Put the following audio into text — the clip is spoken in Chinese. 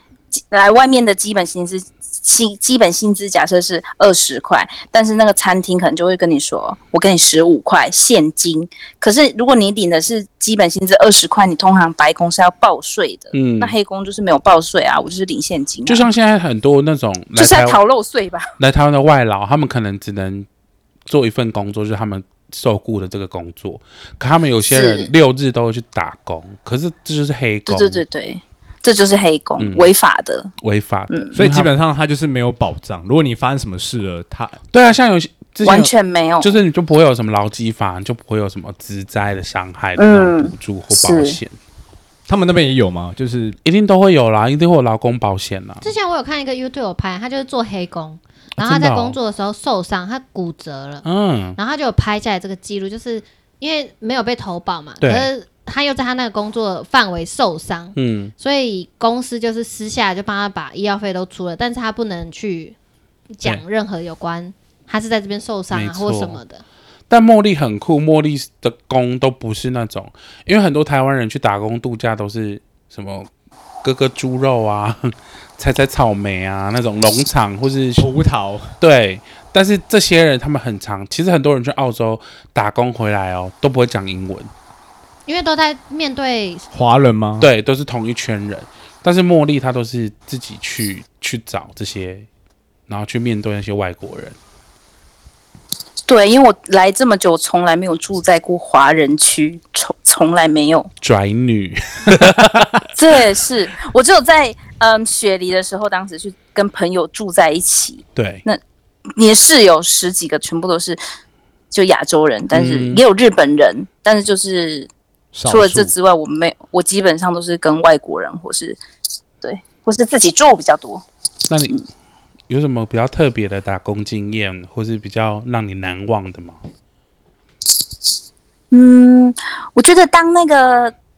来外面的基本薪资。薪基本薪资假设是二十块，但是那个餐厅可能就会跟你说，我给你十五块现金。可是如果你领的是基本薪资二十块，你通常白工是要报税的，嗯那，黑工就是没有报税啊，我就是领现金啊、就像现在很多那种来就是台在湾逃漏税吧。来台湾的外劳，他们可能只能做一份工作，就是他们受雇的这个工作。可他们有些是人六日都会去打工，可是这就是黑工对，对对对，这就是黑工，嗯违法的。违法嗯的。所以基本嗯上他就是没有保障。如果你发生什么事了，他对啊，像有些之前完有全哦没有，就是你就不会有什么劳基法，你就不会有什么职灾的伤害的那种嗯补助或保险，他们那边也有吗？就是一定都会有啦，一定会有劳工保险啦。之前我有看一个 YouTube 有拍，他就是做黑工，啊然后他真在的哦工作的时候受伤，他骨折了，嗯，然后他就有拍下来这个记录，就是因为没有被投保嘛，对可是他又在他那个工作范围受伤，嗯，所以公司就是私下就帮他把医药费都出了，但是他不能去讲任何有关他是在这边受伤没啊错或什么的。但茉莉很酷，茉莉的工都不是那种，因为很多台湾人去打工度假都是什么割割猪肉啊、 采采草莓啊那种农场或是葡萄，对，但是这些人他们很常，其实很多人去澳洲打工回来哦都不会讲英文，因为都在面对华人吗？，对，都是同一圈人。但是茉莉她都是自己去去找这些，然后去面对那些外国人。对，因为我来这么久，我从来没有住在过华人区，从从来没有。宅女，这也是我只有在嗯雪梨的时候，当时去跟朋友住在一起，对，你的室友十几个全部都是就亚洲人，但是嗯也有日本人，但是就是少除了这数之外，我没我基本上都是跟外国人或是对或是自己住比较多。那你有什么比较特别的打工经验，或是比较让你难忘的吗？嗯，我觉得当那个